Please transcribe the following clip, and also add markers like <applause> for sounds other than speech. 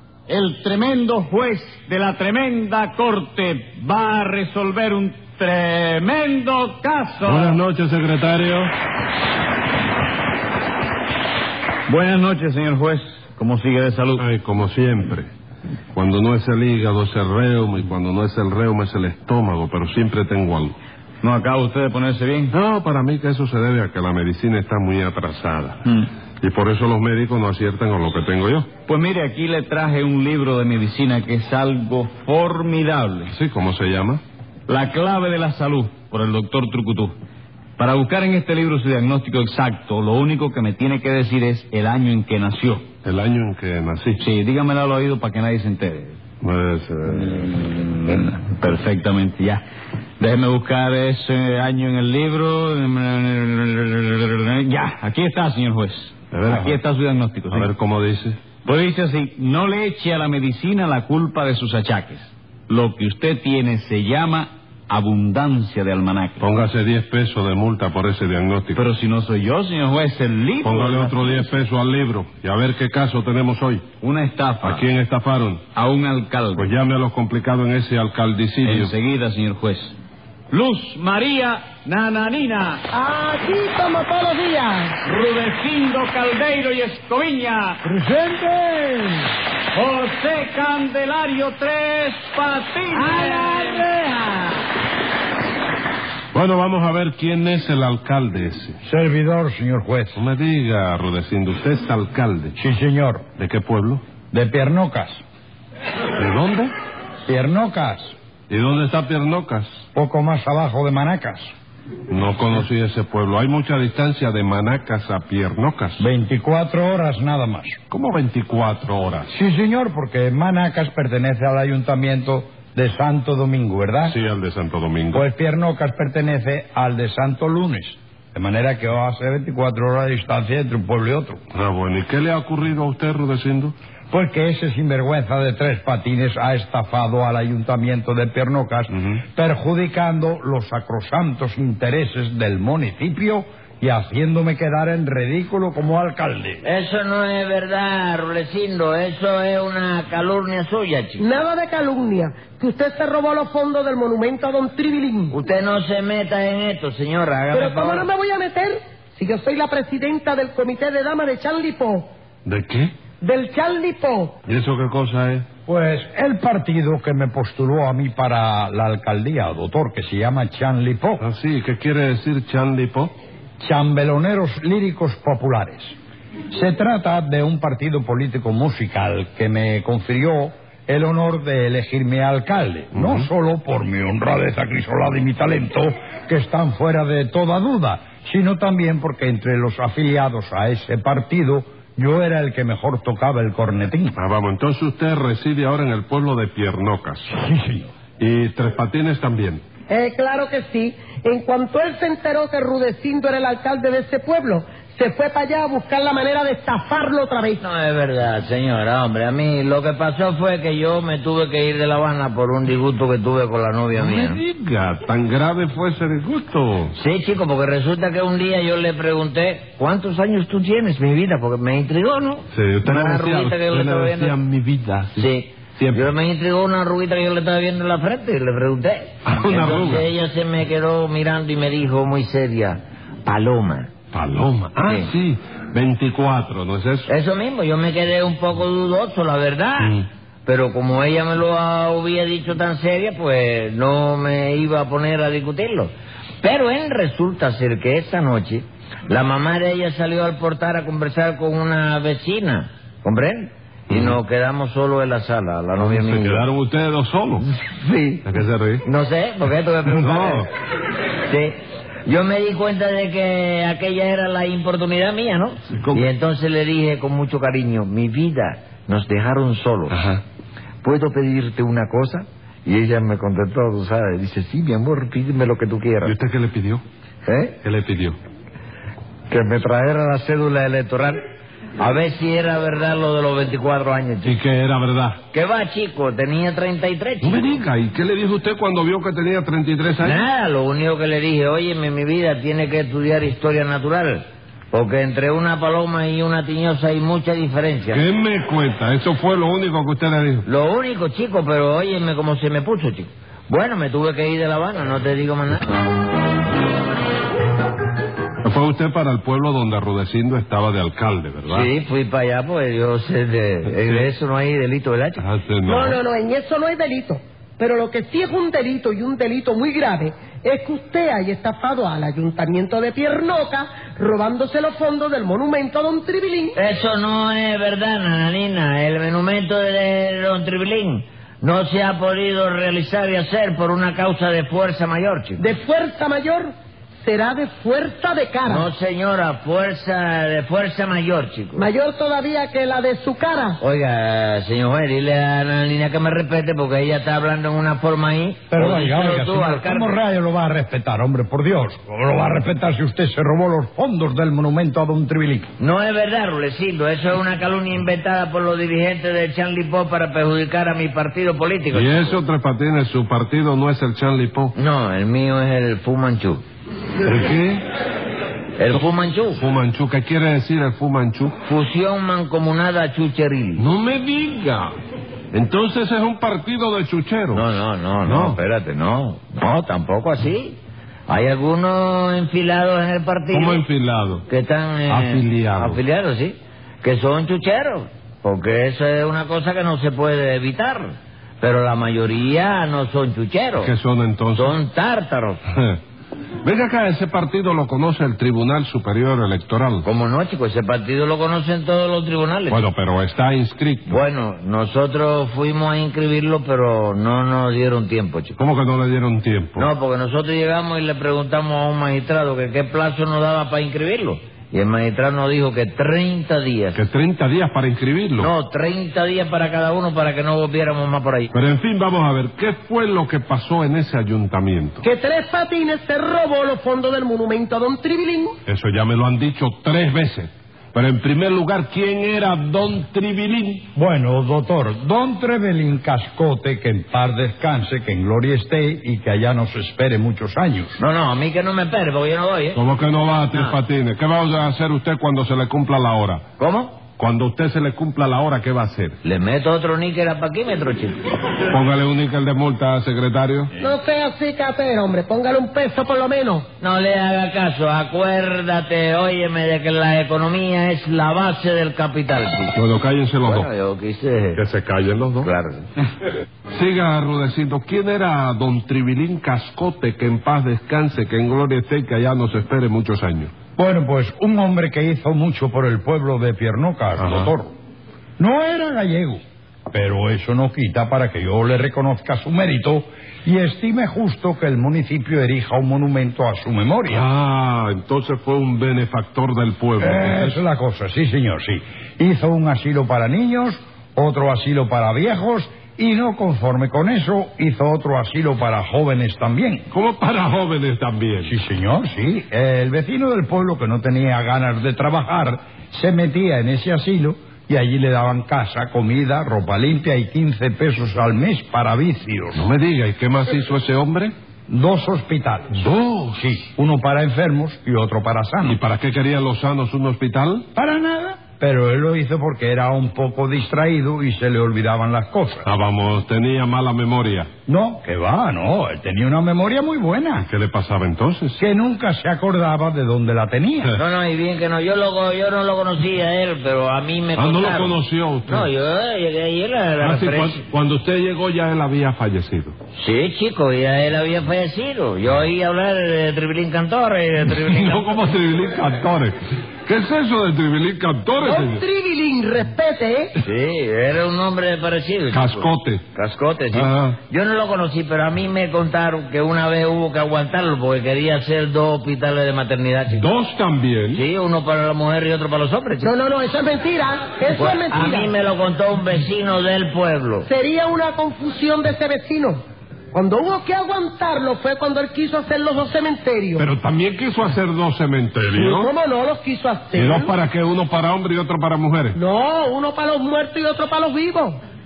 El tremendo juez de la tremenda corte va a resolver un tremendo caso. Buenas noches, secretario. Buenas noches, señor juez. ¿Cómo sigue de salud? Ay, como siempre. Cuando no es el hígado es el reuma y cuando no es el reuma es el estómago, pero siempre tengo algo. ¿No acaba usted de ponerse bien? No, para mí que eso se debe a que la medicina está muy atrasada. Mm. Y por eso los médicos no aciertan con lo que tengo yo. Pues mire, aquí le traje un libro de medicina que es algo formidable. ¿Sí? ¿Cómo se llama? La clave de la salud, por el doctor Trucutú. Para buscar en este libro su diagnóstico exacto, lo único que me tiene que decir es el año en que nació. El año en que nací. Sí, dígamelo al oído para que nadie se entere. Pues, eh, Mm, Perfectamente, ya. Déjeme buscar ese año en el libro. Ya, aquí está, señor juez. Veras. Aquí está su diagnóstico. a sí. ver cómo dice. Pues dice así, no le eche a la medicina la culpa de sus achaques. Lo que usted tiene se llama abundancia de almanaque. Póngase 10 pesos de multa por ese diagnóstico. Pero si no soy yo, señor juez, el libro... Póngale otro 10 pesos al libro y a ver qué caso tenemos hoy. Una estafa ¿A quién estafaron? a un alcalde. Pues llame a los complicados en ese alcaldicidio. Enseguida, señor juez. Luz María Nananina, Aquí como todos los días. Rudecindo Caldeiro y Escoviña, ¡Presente! José Candelario Tres Patines. ¡A la reja! Bueno, vamos a ver quién es el alcalde ese. Servidor, señor juez. No me diga, Rudecindo, usted es alcalde. Sí, señor. ¿De qué pueblo? De Piernocas. ¿De dónde? Piernocas. ¿Y dónde está Piernocas? Poco más abajo de Manacas. No conocí ese pueblo. Hay mucha distancia de Manacas a Piernocas. 24 horas nada más. ¿Cómo 24 horas? Sí, señor, porque Manacas pertenece al ayuntamiento de Santo Domingo, ¿verdad? Sí, al de Santo Domingo. Pues Piernocas pertenece al de Santo Lunes. De manera que va a ser 24 horas de distancia entre un pueblo y otro. Ah, bueno. ¿Y qué le ha ocurrido a usted, Rudecindo? Pues que ese sinvergüenza de tres patines ha estafado al ayuntamiento de Piernocas, Ujú. perjudicando los sacrosantos intereses del municipio y haciéndome quedar en ridículo como alcalde. Eso no es verdad, Rulecindo. Eso es una calumnia suya, chico. Nada de calumnia. Que usted se robó los fondos del monumento a don Tribilín. Usted no se meta en esto, señora. Hágame Pero ¿cómo favor. no me voy a meter si yo soy la presidenta del comité de damas de Charlie Po? ¿De qué? Del Charlie Po. ¿Y eso qué cosa es? Pues el partido que me postuló a mí para la alcaldía, doctor, que se llama Chanlipo, Ah, sí. ¿Qué quiere decir Chanlipo? Chambeloneros Líricos Populares. Se trata de un partido político musical que me confirió el honor de elegirme alcalde, no solo por mi honradez acrisolada y mi talento, que están fuera de toda duda, sino también porque entre los afiliados a ese partido yo era el que mejor tocaba el cornetín. Ah, vamos. Entonces usted reside ahora en el pueblo de Piernocas. Sí, señor. Y Tres Patines también. Eh, claro que sí. En cuanto él se enteró que Rudecindo era el alcalde de ese pueblo, se fue para allá a buscar la manera de estafarlo otra vez. No es verdad, señora, hombre. A mí lo que pasó fue que yo me tuve que ir de La Habana por un disgusto que tuve con la novia No me mía. diga, tan grave fue ese disgusto. Sí, chico, porque resulta que un día yo le pregunté, ¿cuántos años tú tienes, mi vida? Porque me intrigó, ¿no? Sí, usted le Una decía, arruguita que yo le usted le estaba decía viendo. mi vida. Sí. Siempre. Yo me intrigó una arruguita que yo le estaba viendo en la frente y le pregunté. Ah, una Entonces arruga. ella se me quedó mirando y me dijo muy seria, Paloma. Paloma. Ah, Sí. sí. 24, ¿no es eso? Eso mismo, yo me quedé un poco dudoso, la verdad. Mm. Pero como ella me lo había dicho tan seria, pues no me iba a poner a discutirlo. Pero en resulta ser que esa noche la mamá de ella salió al portal a conversar con una vecina, ¿comprende? Y nos quedamos solos en la sala, la novia ¿Se mía. quedaron ustedes dos solos? Sí. ¿A qué se ríe? No sé, porque esto me. <laughs> No. Sí. Yo me di cuenta de que aquella era la importunidad mía, ¿no? ¿Cómo? Y entonces le dije con mucho cariño, mi vida, nos dejaron solos. Ajá. ¿Puedo pedirte una cosa? Y ella me contestó, tú sabes, dice, sí, mi amor, pídeme lo que tú ¿Y quieras. usted qué le pidió? ¿Eh? ¿Qué le pidió? Que me trajera la cédula electoral. A ver si era verdad lo de los 24 años, ¿Y chico. que era verdad? ¿Qué va, chico? Tenía 33, No chico. me diga, ¿y qué le dijo usted cuando vio que tenía 33 años? Nada, lo único que le dije, oye, mi vida, tiene que estudiar historia natural. Porque entre una paloma y una tiñosa hay mucha diferencia. ¿Qué me cuenta? Eso fue lo único que usted le dijo. Lo único, chico, pero óyeme cómo se me puso, chico. Bueno, me tuve que ir de La Habana, no te digo más nada. Fue usted para el pueblo donde Rudecindo estaba de alcalde, ¿verdad? Sí, fui para allá, pues yo sé de, en eso no hay delito, ¿verdad, chico? Ah, sí, No, no, no, en eso no hay delito. Pero lo que sí es un delito y un delito muy grave es que usted haya estafado al ayuntamiento de Piernoca robándose los fondos del monumento a Don Tribilín. Eso no es verdad, Nananina. El monumento de Don Tribilín no se ha podido realizar y hacer por una causa de fuerza mayor, chico. De fuerza mayor será de fuerza de cara. No, señora, fuerza de fuerza mayor, chico. Mayor todavía que la de su cara. Oiga, señor juez, dile a Nananina que me respete porque ella está hablando en una forma ahí. Pero oiga, oiga, tú, señor. ¿cómo rayo lo va a respetar, hombre? Por Dios. ¿Cómo lo va a respetar si usted se robó los fondos del monumento a Don Tribilín? No es verdad, Rulecindo. Eso es una calumnia inventada por los dirigentes del Charlie Pop para perjudicar a mi partido político. Y chico. eso, Tres Patines, su partido no es el Charlie Po. No, el mío es el Fumanchu. ¿El qué? El Fumanchu. Fumanchu. ¿Qué quiere decir el Fumanchu? Fusión mancomunada chucheril. No me diga. Entonces es un partido de chucheros. No, no, no, no, No. espérate, no. No, tampoco así. Hay algunos enfilados en el partido. ¿Cómo enfilado? Que están... eh, Afiliados. Afiliados, sí. Que son chucheros. Porque eso es una cosa que no se puede evitar. Pero la mayoría no son chucheros. ¿Qué son entonces? Son tártaros. <laughs> Venga acá, ese partido lo conoce el Tribunal Superior Electoral. Como no, chicos, ese partido lo conocen todos los tribunales. Bueno, pero está inscrito. Bueno, nosotros fuimos a inscribirlo, pero no nos dieron tiempo, chicos. ¿Cómo que no le dieron tiempo? No, porque nosotros llegamos y le preguntamos a un magistrado que qué plazo nos daba para inscribirlo. Y el magistrado nos dijo que 30 días. Que 30 días para inscribirlo. No, 30 días para cada uno para que no volviéramos más por ahí. Pero en fin, vamos a ver, ¿qué fue lo que pasó en ese ayuntamiento? Que Tres Patines se robó los fondos del monumento a Don Tribilín. Eso ya me lo han dicho tres veces. Pero en primer lugar, ¿quién era Don Tribilín? Bueno, doctor, Don Trevelin Cascote, que en paz descanse, que en gloria esté y que allá nos espere muchos años. No, no, a mí que no me espere, porque yo no doy, ¿eh? ¿Cómo que no va a tres No. patines? ¿Qué va a hacer usted cuando se le cumpla la hora? ¿Cómo? Cuando a usted se le cumpla la hora, ¿qué va a hacer? Le meto otro níquel a paquímetro, chico. Póngale un níquel de multa, secretario. No sea así, catero, hombre. Póngale un peso por lo menos. No le haga caso, acuérdate, óyeme, de que la economía es la base del capital, chico. Bueno, cállense los Bueno, dos. yo quise... Que se callen los dos. Claro. <laughs> Siga, Rudecindo. ¿Quién era Don Tribilín Cascote, que en paz descanse, que en gloria esté y que allá nos espere muchos años? Bueno, pues un hombre que hizo mucho por el pueblo de Piernocas, Ajá. doctor. No era gallego, pero eso no quita para que yo le reconozca su mérito y estime justo que el municipio erija un monumento a su memoria. Ah, entonces fue un benefactor del pueblo. Es la cosa, sí, señor, sí. Hizo un asilo para niños, otro asilo para viejos y no conforme con eso, hizo otro asilo para jóvenes también. Como para jóvenes también. Sí, señor, sí. El vecino del pueblo que no tenía ganas de trabajar se metía en ese asilo y allí le daban casa, comida, ropa limpia y 15 pesos al mes para vicios. No me diga, ¿y qué más hizo ese hombre? Dos hospitales. Dos. Sí, uno para enfermos y otro para ¿Y sanos. para qué querían los sanos un hospital? Para nada. Pero él lo hizo porque era un poco distraído y se le olvidaban las cosas. Ah, vamos, tenía mala memoria. No, que va, no. Él tenía una memoria muy buena. ¿Qué le pasaba entonces? Que nunca se acordaba de dónde la tenía. <laughs> No, no, y bien que no, yo, lo, yo no lo conocía a él, pero a mí me Ah, ¿no lo contaron. conoció usted? No, yo llegué ayer a la Ah, sí, referencia. cuan- cuando usted llegó ya él había fallecido. Sí, chico, ya él había fallecido. Yo oí hablar de Tribilín Cantores y de <laughs> Tribilín No como Tribilín Cantores. ¿Qué es eso de Tribilín Cantores? Don señor? Tribilín, respete, ¿eh? Sí, era un nombre parecido. chico. Cascote. Cascote, sí. Ajá. Yo no lo conocí, pero a mí me contaron que una vez hubo que aguantarlo porque quería hacer dos hospitales de maternidad, chico. Dos también. Sí, uno para la mujer y otro para los hombres, chico. No, no, no, eso es mentira. Eso Pues, es a mentira. mí me lo contó un vecino del pueblo. Sería una confusión de ese vecino. Cuando hubo que aguantarlo fue cuando él quiso hacer los dos cementerios. Pero también quiso hacer dos ¿Y cementerios. ¿Cómo no los quiso hacer? ¿Y dos para qué? ¿Uno para hombres y otro para mujeres? No, uno para los muertos y otro para los vivos.